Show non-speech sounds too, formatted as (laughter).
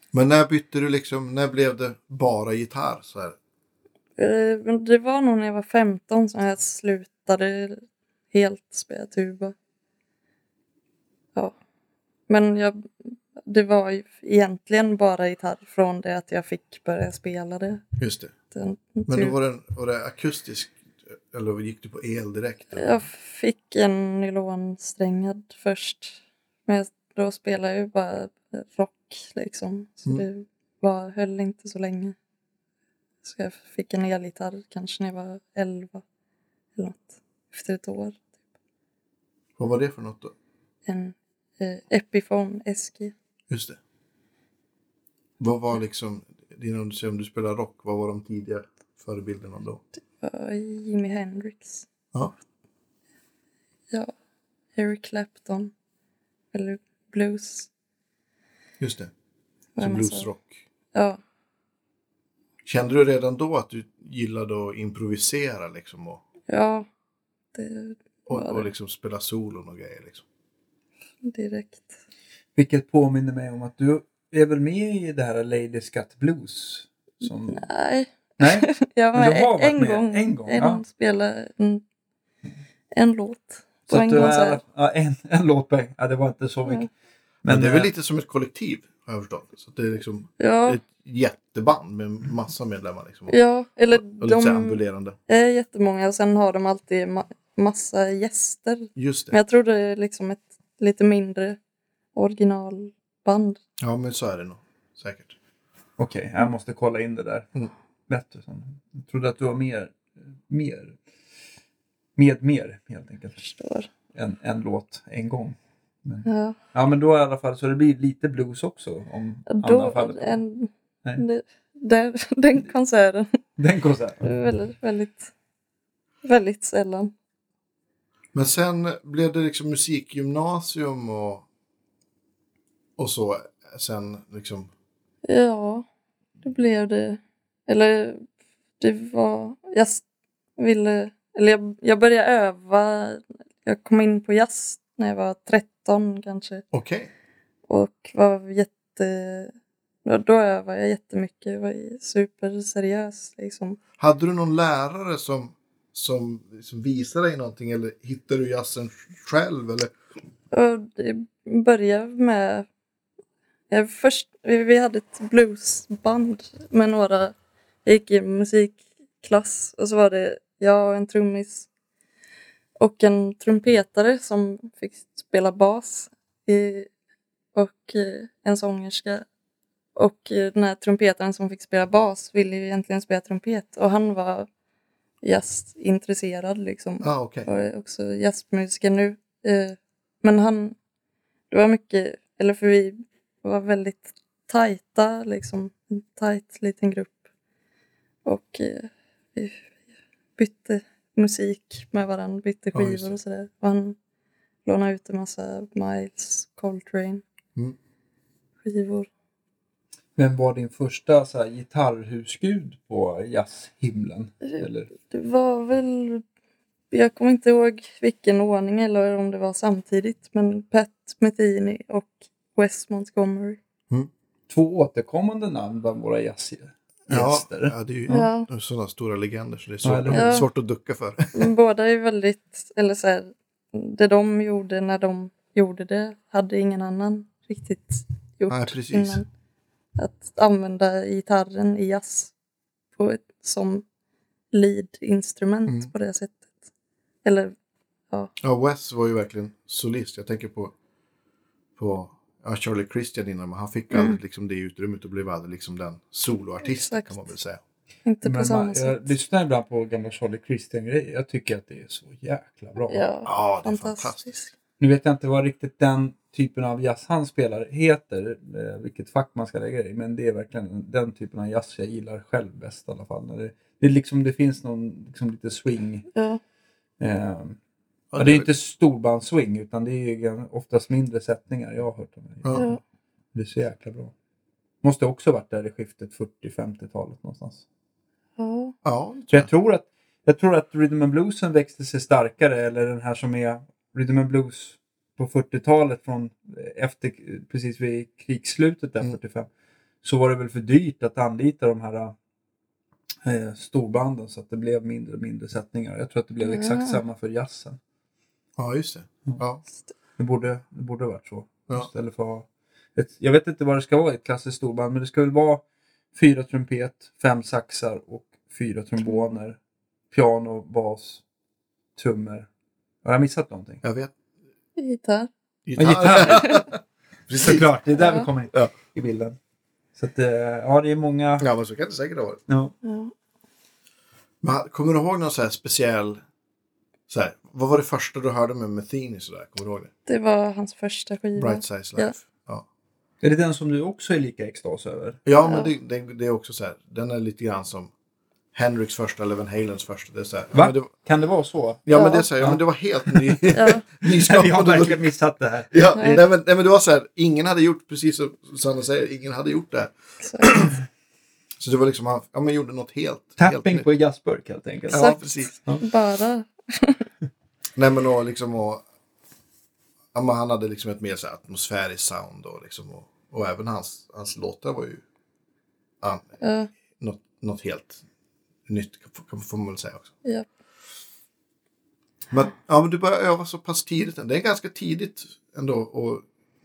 Men när bytte du liksom, när blev det bara gitarr? Så här? Eh, Men det var nog när jag var 15 som jag slutade helt spela tuba. Ja. Men jag, det var ju egentligen bara gitarr från det att jag fick börja spela det. Just det. Den, Men då tuba. var det, var det akustisk eller gick du på el direkt? eller? Jag fick en nylonsträngad först. Men jag- då spelade jag ju bara rock liksom. Så Mm. det var, höll inte så länge. Så jag fick en elgitarr kanske när jag var 11 eller något. Efter ett år. Vad var det för något då? En eh, Epiphone SG. Just det. Vad var liksom, innan du säger om du spelar rock, vad var de tidiga förebilderna då? Var Jimi Hendrix. Ja. Ja. Eric Clapton. Eller blues. Just det. vad Som man sa. bluesrock. Ja. Kände du redan då att du gillade att improvisera liksom och, Ja. Det och, Ja, det- och liksom spela solon och grejer? Liksom? direkt. Vilket påminner mig om att du är väl med i det här Lady Scat Blues? Som... Nej. Nej? Jag var Men du har med en, varit med gång, en gång, En ja. spelade en, en låt Så på en att du är, konsert. ja, en, (laughs) en låt per, ja, det var inte så mycket. Mm. Men, det är väl eh, lite som ett kollektiv har jag förstått. Så att det är liksom Ja, ett jätteband med massa medlemmar. Liksom. ja, eller Och lite så här de ambulerande. är jättemånga och sen har de alltid ma- massa gäster. Just Men det. jag tror det är liksom ett lite mindre originalband. Ja, men så är det nog. Säkert. Okej, jag måste kolla in det där. Mm. Bättre sen. Jag trodde att du var mer, mer, med mer helt enkelt. Förstår. En, en låt en gång. Men, Ja, ja men då i alla fall så det blir lite blues också. Om andra då, fallet. en, Nej. det, den, den konserten Den konserten. är väldigt, väldigt, väldigt sällan. Men sen blev det liksom musikgymnasium och, och så. Sen liksom. Ja, det blev det. Eller det var... Jag s- ville... Eller jag, jag började öva. Jag kom in på jazz när jag var 13 kanske. Okej. Och var jätte... Då, då övade jag jättemycket. Jag var superseriös liksom. Hade du någon lärare som, som, som visade dig någonting eller hittade du jazzen själv? Eller? Och det började med... Jag först, vi vi hade ett bluesband med några... Jag gick i musikklass och så var det jag och en trummis och en trumpetare som fick spela bas i, och eh, en sångerska. Och eh, den här trumpetaren som fick spela bas ville ju egentligen spela trumpet och han var jazzintresserad liksom Ah, okej. var också jazzmusiker nu. Eh, Men han, det var mycket, eller för vi var väldigt tajta liksom, en tajt liten grupp. Och eh, vi bytte musik med varandra, bytte Ja, just det. skivor och sådär. Och han lånade ut en massa Miles Coltrane Mm. skivor. Men var din första så här, gitarrhusgud på jazzhimlen? Eller? Det var väl... Jag kommer inte ihåg vilken ordning eller om det var samtidigt men Pat Metheny och Wes Montgomery. Två återkommande namn bland våra jazzgäster. Ja, ja, det är ju Ja. sådana stora legender så det är Ja, svårt, eller hur? svårt att ducka för. Men båda är väldigt... Eller så här, det de gjorde när de gjorde det hade ingen annan riktigt gjort Nej, precis. innan. Att använda gitarren i jazz på ett, som lead-instrument Mm. på det sättet. Eller Ja, Wes var ju verkligen solist. Jag tänker på, på ja, Charlie Christian innan, men han fick Mm. aldrig liksom det utrymmet och blev aldrig liksom den soloartisten Exakt. kan man väl säga. Inte Typ på Men samma eh, man, sätt. jag lyssnar ibland på gamla Charlie Christian-grejer. Jag tycker att det är så jäkla bra. Ja, Ja, det är fantastiskt. fantastiskt. Nu vet jag inte vad riktigt den typen av jazz han spelar heter, eh, vilket fack man ska lägga i, men det är verkligen den typen av jazz jag gillar själv bäst i alla fall. När Det, det, är liksom, det finns någon liksom lite swing. Ja, Eh, Ja, och det är inte storbandsswing utan det är ju gan- oftast mindre sättningar jag har hört om det. Ja. ja. Det är så jäkla bra. Måste också varit där i skiftet 40-50-talet någonstans. ja. Ja, Så jag tror att, jag tror att rhythm and bluesen växte sig starkare, eller den här som är rhythm and blues på 40-talet, från eh, efter, precis vid krigsslutet där Mm. 45, så var det väl för dyrt att anlita de här eh, storbanden så att det blev mindre och mindre sättningar. Jag tror att det blev Ah. Ja. exakt samma för jazzen. ja just det. Ja. Det borde, det borde ha varit så. Ja. Istället för att ha ett, jag vet inte vad det ska vara i ett klassiskt storband, men det ska väl vara fyra trumpet, fem saxar och fyra tromboner, piano, bas, trummor. Har jag missat någonting? Jag vet. Gitarr. Ja, gitarr. Precis. Såklart, det är där Ja. vi kommer in Ja. i bilden. Så att, eh, ja, det är många... (laughs) Ja, men så kan det säkert ha varit. Ja. Ja. Men ha- kommer du ihåg någon så här speciell... Så här, vad var det första du hörde med Metheny sådär? Kommer du ihåg det? Det var hans första skiva. Bright Size Life. Ja, Är det den som du också är lika extas över? ja, men det, det, det är också så här. Den är lite grann som Henriks första eller Van Halens första. Det är så här, Va? Ja, men det, Kan det vara (laughs) så? ja, men Ja. det, är så här, ja, men det var helt ny, Ja. Vi har nyskapande. verkligen missat det här. Ja, Nej. nej. men, nej men det var så här, ingen hade gjort, precis som Sanna säger, ingen hade gjort det. här. Exakt. Så det var liksom, han ja, men gjorde något helt. Tapping helt på en nytt. jazzburk helt enkelt. Ja, precis. Bara. Nej men och liksom och, ja, men han hade liksom ett mer så här atmosfäriskt sound och liksom och, och även hans, hans låtar var ju an, Ja. något, något helt nytt kan- kan- får man väl säga också. Ja. Men, ja, men du började öva så pass tidigt. ändå. Det är ganska tidigt ändå. Och